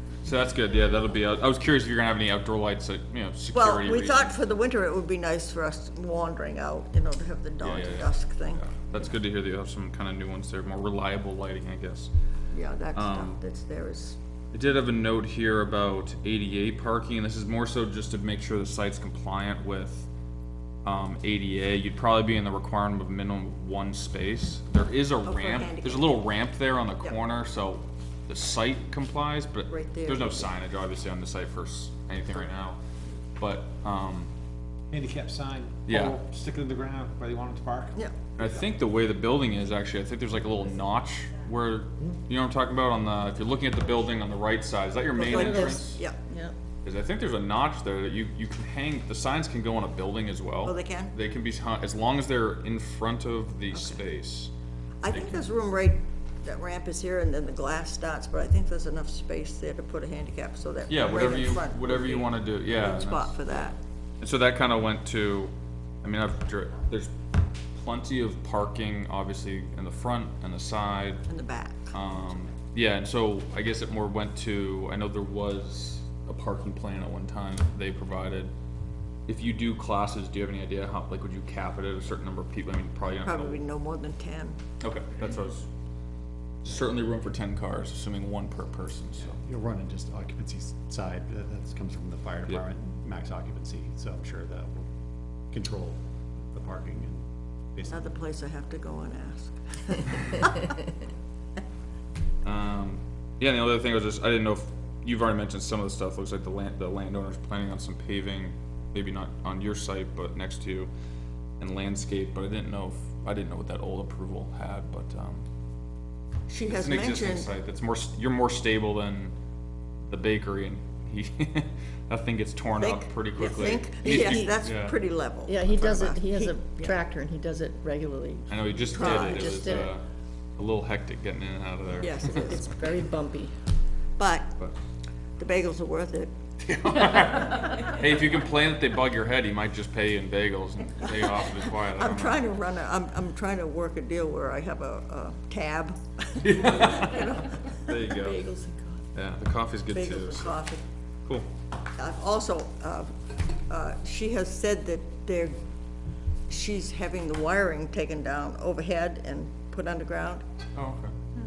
so that's good, yeah, that'll be, out I was curious if you're gonna have any outdoor lights, like, you know, Well, security we reasons. thought for the winter it would be nice for us wandering out, you know, to have the dawn yeah, to yeah. dusk thing. Yeah, That's good to hear that you have some kind of new ones there, more reliable lighting, I guess. Yeah, that stuff Um, that's there is, I did have a note here about ADA parking, and this is more so just to make sure the site's compliant with, um, ADA. You'd probably be in the requirement of minimum of one space. There is a ramp, Oh, handicap. there's a little ramp there on the Yep. corner, so the site complies, but Right there. there's no signage obviously on the site for s- anything right now. But, um, handicap sign. Yeah. pole, Stick it in the ground where they want them to park. yeah, I think the way the building is actually, I think there's like a little notch where, you know what I'm talking about on the, if you're looking at the building on the right side, is that your main like this. entrance? yeah. yeah, Cause I think there's a notch there that you, you can hang, the signs can go on a building as well. Oh, they can? They can be, hung- as long as they're in front of the space. I think there's room right, that ramp is here and then the glass starts, but I think there's enough space there to put a handicap so that Yeah, right whatever in you, front. would whatever you be wanna do, a yeah. good and Spot that's- for that. And so that kinda went to, I mean, I've, dri- there's plenty of parking, obviously, in the front and the side. In the back. Um, yeah, and so I guess it more went to, I know there was a parking plan at one time they provided. If you do classes, do you have any idea how, like, would you cap it at a certain number of people? I mean, probably not. Probably no more than ten. Okay, that's what I was, certainly room for ten cars, assuming one per person, so. You'll run into just occupancy s- side, but that comes from the fire department, max occupancy, so I'm sure that will control the parking and based on Another place I have to go and ask. Um, yeah, and the other thing was just, I didn't know if, you've already mentioned some of the stuff, looks like the land, the landowner's planning on some paving, maybe not on your site, but next to you, and landscape, but I didn't know if, I didn't know what that old approval had, but, um, She It's has an existing mentioned, site that's more, s- you're more stable than the bakery and he, that thing gets torn up Think- pretty you quickly. think, He- yes, he- that's yeah. pretty level. yeah, he for does us. it, he has a yeah. tractor and he does it regularly, I know, he just did Right, it. It just was, did it. uh, a little hectic getting in and out of there. Yes, it is. it's very bumpy. But But- the bagels are worth it. Hey, if you complain that they bug your head, he might just pay you in bagels and pay you off and be quiet. I I'm don't know. trying to run a, I'm, I'm trying to work a deal where I have a, a tab, There you go. Bagels and coffee. Yeah, the coffee's good bagels too. and so- coffee. Cool. I've also, uh, uh, she has said that they're, she's having the wiring taken down overhead and put underground. Oh, okay.